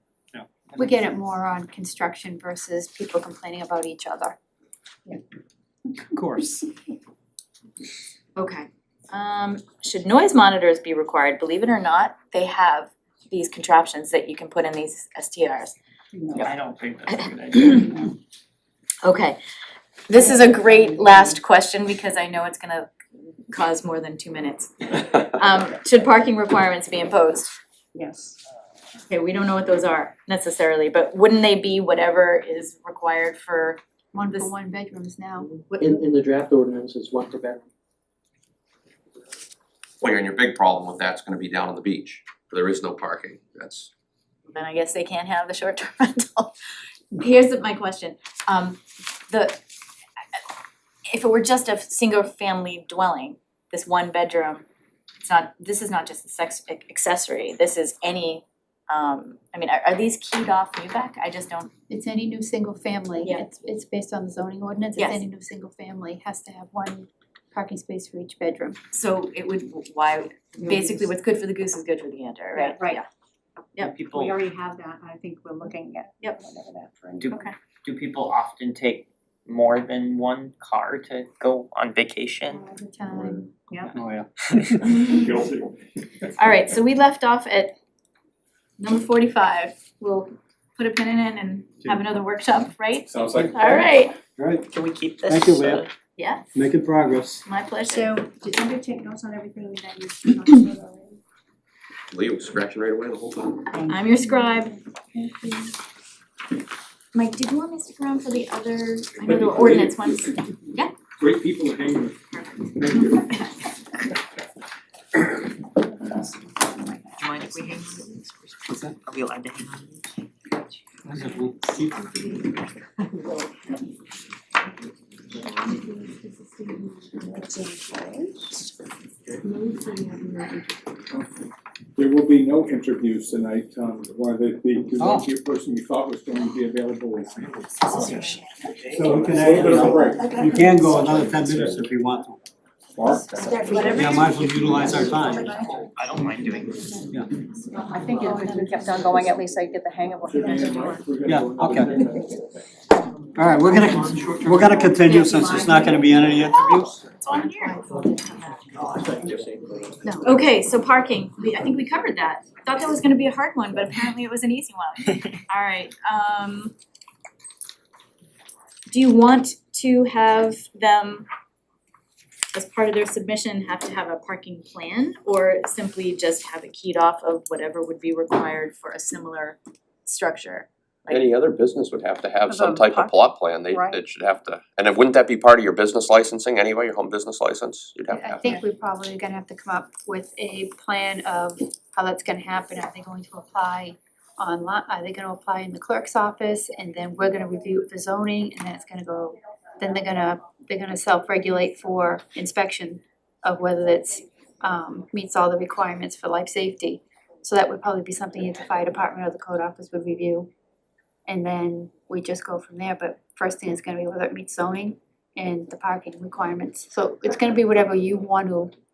Yeah. We get it more on construction versus people complaining about each other. of course. Okay. Um, should noise monitors be required? Believe it or not, they have these contraptions that you can put in these STRs. No, I don't think that's a good idea. Okay, this is a great last question because I know it's gonna cause more than two minutes. Um, should parking requirements be imposed? Yes. Okay, we don't know what those are necessarily, but wouldn't they be whatever is required for One This- for one bedrooms now. what In in the draft ordinance is one per bedroom. Well, and your big problem with that's gonna be down on the beach, there is no parking, that's. then I guess they can't have the short-term rental. Here's my question, um, the, if it were just a single-family dwelling, this one bedroom, it's not, this is not just a sex accessory, this is any, um, I mean, are, are these keyed off Newbeck? I just don't, It's any new single family, Yeah. it's it's based on the zoning ordinance, it's Yes. any new single family has to have one parking space for each bedroom. so it would, why, basically what's good for the goose is good for the gander, right? Right. Yeah. Yeah, Yep. People, We already have that, I think we're looking at Yep. whatever that for. do, Okay. do people often take more than one car to go on vacation? All the time. Oh, yeah. Guilty. Alright, so we left off at number forty-five, we'll put a pin in it and have another workshop, right? Sounds like. Alright, All right, Can we keep this? Thank you, Leah. uh, yeah, making progress. my pleasure. So, did you take notes on everything that you talked about already? Leo was scratching right away the whole time. I'm your scribe. Thank you. Mike, did you want me to stick around for the other, I know That'd the be ordinance great. ones, yeah. Great people to hang with. Thank you. Do you mind if we hang on to these? What's that? Are we allowed to hang on to these? There will be no interviews tonight, um, why the, the, the Oh. lucky person you thought was going to be available is. So we can A little bit of a add, break. you can go another ten minutes if you want to. Whatever Yeah, you- might as well utilize our time. I don't mind doing this. I think if we kept on going, at least I'd get the hang of what we Should were be in doing. mind, we're gonna Yeah, go another okay. ten minutes. All right, we're gonna, con- we're gonna continue since it's not gonna be any interviews. It's on here. Yes. Okay, so parking, we, I think we covered that. Thought that was gonna be a hard one, but apparently it was an easy one. Alright, um. Do you want to have them, as part of their submission, have to have a parking plan? Or simply just have it keyed off of whatever would be required for a similar structure? Any other business would have to have some Of a type park- of plot plan, they, right. it should have to, and then wouldn't that be part of your business licensing anyway, your home business license? You'd have to I I have. think we're probably gonna have to come up with a plan of how that's gonna happen, are they going to apply online, are they gonna apply in the clerk's office, and then we're gonna review the zoning, and then it's gonna go, then they're gonna, they're gonna self-regulate for inspection of whether it's um meets all the requirements for life safety. So that would probably be something that the fire department or the code office would review, and then we just go from there, but first thing is gonna be whether it meets zoning and the parking requirements. So it's gonna be whatever you want to